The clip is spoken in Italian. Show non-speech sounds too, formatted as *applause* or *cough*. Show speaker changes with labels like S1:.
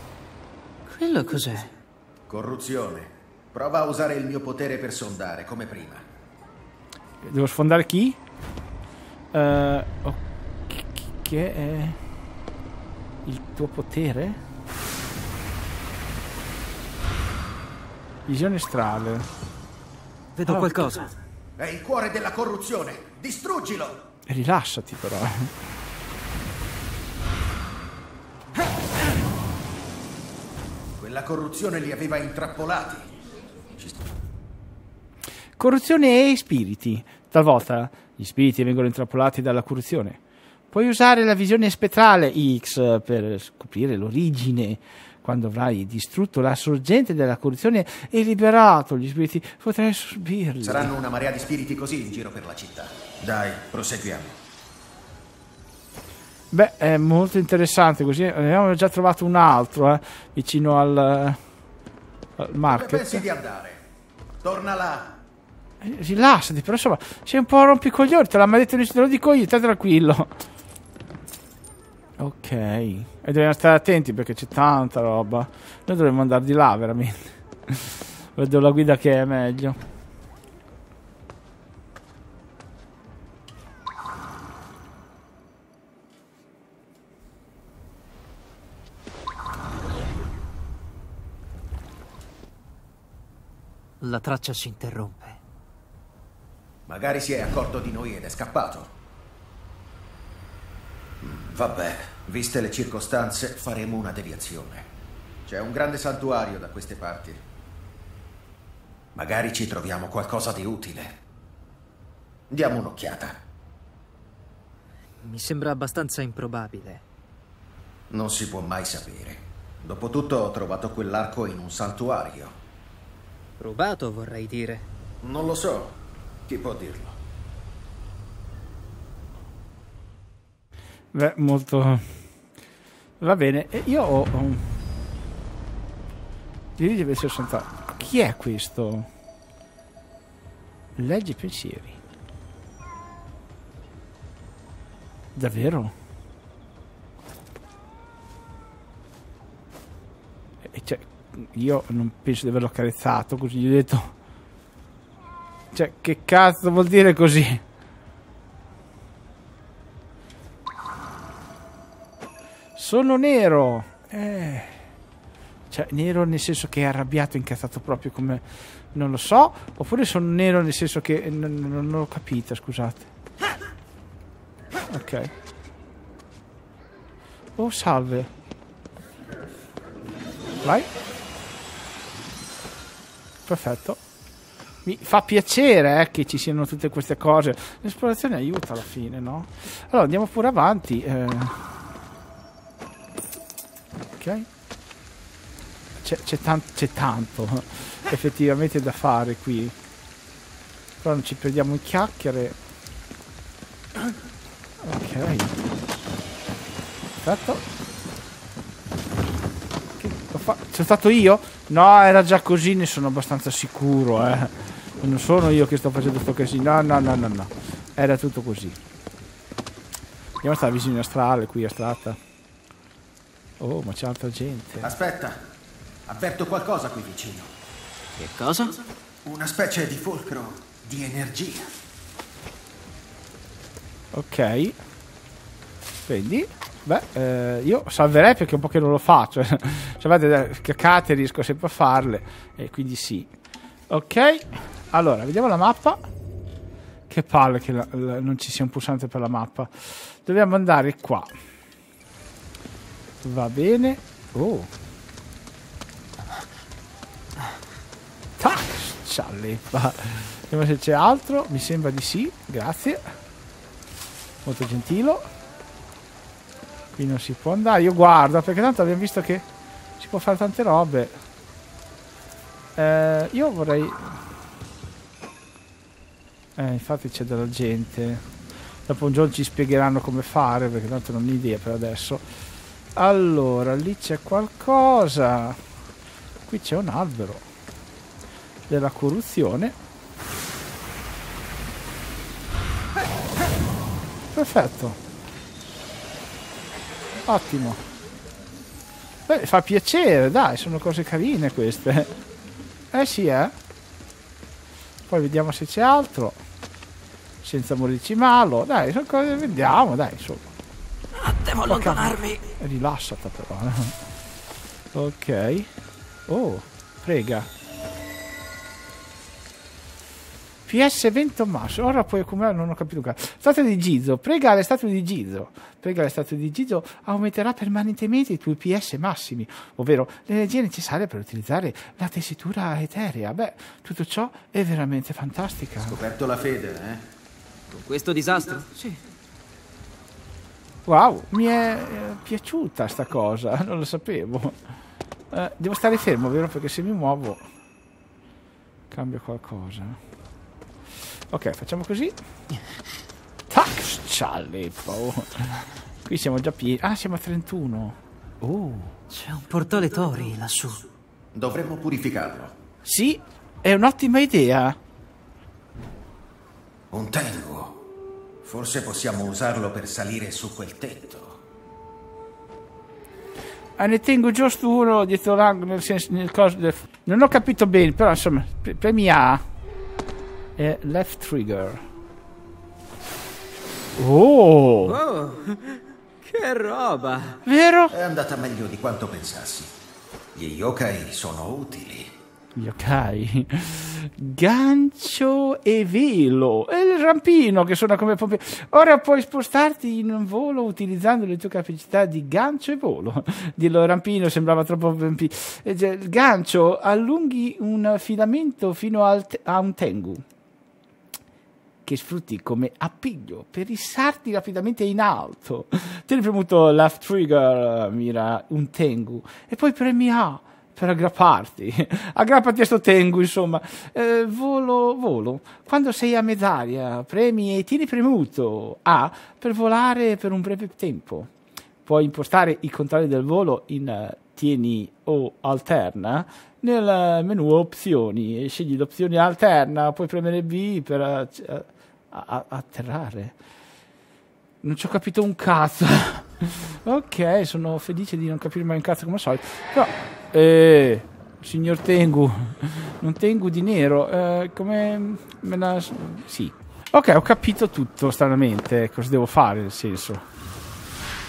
S1: quello cos'è?
S2: Corruzione. Prova a usare il mio potere per sondare, come prima.
S3: Devo sfondare chi? Eh, ok, che è il tuo potere? Visione astrale.
S1: Vedo
S3: Ah,
S1: qualcosa.
S2: È il cuore della corruzione. Distruggilo!
S3: Rilassati però.
S2: Quella corruzione li aveva intrappolati.
S3: Corruzione e spiriti. Talvolta gli spiriti vengono intrappolati dalla corruzione. Puoi usare la visione spettrale X per scoprire l'origine. Quando avrai distrutto la sorgente della corruzione e liberato gli spiriti, potrai sorbirli.
S2: Saranno una marea di spiriti così in giro per la città. Dai, proseguiamo.
S3: Beh, è molto interessante così. Abbiamo già trovato un altro eh, vicino al, al
S2: Dove
S3: market.
S2: pensi di andare? Torna là.
S3: Eh, Rilassati, però insomma, sei un po' rompicoglioni, te l'ha mai detto nessuno, te lo dico io, stai tranquillo. Ok, e dobbiamo stare attenti perché c'è tanta roba. Noi dovremmo andare di là, veramente. Vedo la guida che è meglio.
S1: La traccia si interrompe.
S2: Magari si è accorto di noi ed è scappato. Vabbè, viste le circostanze, faremo una deviazione. C'è un grande santuario da queste parti. Magari ci troviamo qualcosa di utile. Diamo un'occhiata.
S1: Mi sembra abbastanza improbabile.
S2: Non si può mai sapere. Dopotutto ho trovato quell'arco in un santuario.
S1: Probato, vorrei dire.
S2: Non lo so. Chi può dirlo?
S3: Beh, molto... Va bene, e io ho... Dirige verso il santuario. Chi è questo? Legge i pensieri. Davvero? E cioè, io non penso di averlo accarezzato così, gli ho detto... Cioè, che cazzo vuol dire così? Sono nero. Eh. Cioè, nero nel senso che è arrabbiato, incazzato proprio come... Non lo so. Oppure sono nero nel senso che... Non, non- non l'ho capita, scusate. Ok. Oh, salve. Vai. Perfetto. Mi fa piacere eh, che ci siano tutte queste cose. L'esplorazione aiuta alla fine, no? Allora, andiamo pure avanti. eh. Ok. C'è, tan- c'è tanto *laughs* effettivamente da fare qui. Però non ci perdiamo in chiacchiere. Ok. perfetto. Sono stato io? No, era già così, ne sono abbastanza sicuro, eh. Non sono io che sto facendo sto casino. No, no, no, no, no. Era tutto così. Andiamo a stare vicino a strade qui a strada. Oh, ma c'è altra gente.
S2: Aspetta, avverto qualcosa qui vicino.
S1: Che cosa?
S2: Una specie di fulcro di energia.
S3: Ok. Vedi? Beh, eh, io salverei perché un po' che non lo faccio. Sapete, le cacate riesco sempre a farle. E quindi sì. Ok. Allora, vediamo la mappa. Che palle che la- la- non ci sia un pulsante per la mappa. Dobbiamo andare qua. Va bene. Oh. Tac, cialeppa. Vediamo se c'è altro. Mi sembra di sì. Grazie. Molto gentilo. Qui non si può andare. Io guardo perché tanto abbiamo visto che si può fare tante robe. Eh, io vorrei. Eh, infatti c'è della gente. Dopo un giorno ci spiegheranno come fare perché tanto non ho idea per adesso. Allora, lì c'è qualcosa. Qui c'è un albero della corruzione. Perfetto. Ottimo. Beh, fa piacere, dai, sono cose carine queste. Eh sì, eh. Poi vediamo se c'è altro. Senza morirci malo. Dai, sono cose, vediamo, dai, insomma.
S1: Devo allontanarmi.
S3: Rilassata però. *laughs* ok. Oh, prega. PS 20 Tommaso. Ora puoi accumulare, non ho capito cazzo. Statua di Gizo. Prega le statue di Gizo. Prega le statue di Gizo aumenterà permanentemente i tuoi PS massimi, ovvero l'energia necessaria per utilizzare la tessitura eterea. Beh, tutto ciò è veramente fantastica.
S2: Scoperto la fede, eh?
S1: Con questo disastro? Sì.
S3: Wow, mi è eh, piaciuta sta cosa, non lo sapevo. Eh, devo stare fermo, vero? Perché se mi muovo cambia qualcosa. Ok, facciamo così. Tac, cialeppo. Qui siamo già pieni. Ah, siamo a 31. Oh.
S1: C'è un portale Tori lassù.
S2: Dovremmo purificarlo.
S3: Sì, è un'ottima idea.
S2: Un tengu. Forse possiamo usarlo per salire su quel tetto.
S3: Ah, ne tengo giusto uno dietro l'angolo, nel senso, nel coso del- Non ho capito bene, però insomma, pre- premi A. E left trigger. Oh,
S1: Oh, *laughs* che roba!
S3: vero?
S2: È andata meglio di quanto pensassi. Gli yokai sono utili.
S3: Ok. Gancio e velo. E il rampino che suona come pompe. Ora puoi spostarti in un volo utilizzando le tue capacità di gancio e volo. *laughs* Dillo rampino sembrava troppo eh, Il gancio allunghi un filamento fino al te- a un tengu che sfrutti come appiglio per issarti rapidamente in alto. Tieni premuto left trigger, mira un tengu, e poi premi A per aggrapparti. *laughs* Aggrappati a sto tengu, insomma. Eh, volo, volo. Quando sei a mezz'aria, premi e tieni premuto A per volare per un breve tempo. Puoi impostare i controlli del volo in eh, tieni o alterna nel menu opzioni e scegli l'opzione alterna, puoi premere B per eh, c- a- atterrare. Non ci ho capito un cazzo. *laughs* ok, sono felice di non capire mai un cazzo come al solito. Però, eh, signor Tengu, non Tengu di nero, eh, come me la... Sì. Ok, ho capito tutto stranamente, cosa devo fare, nel senso.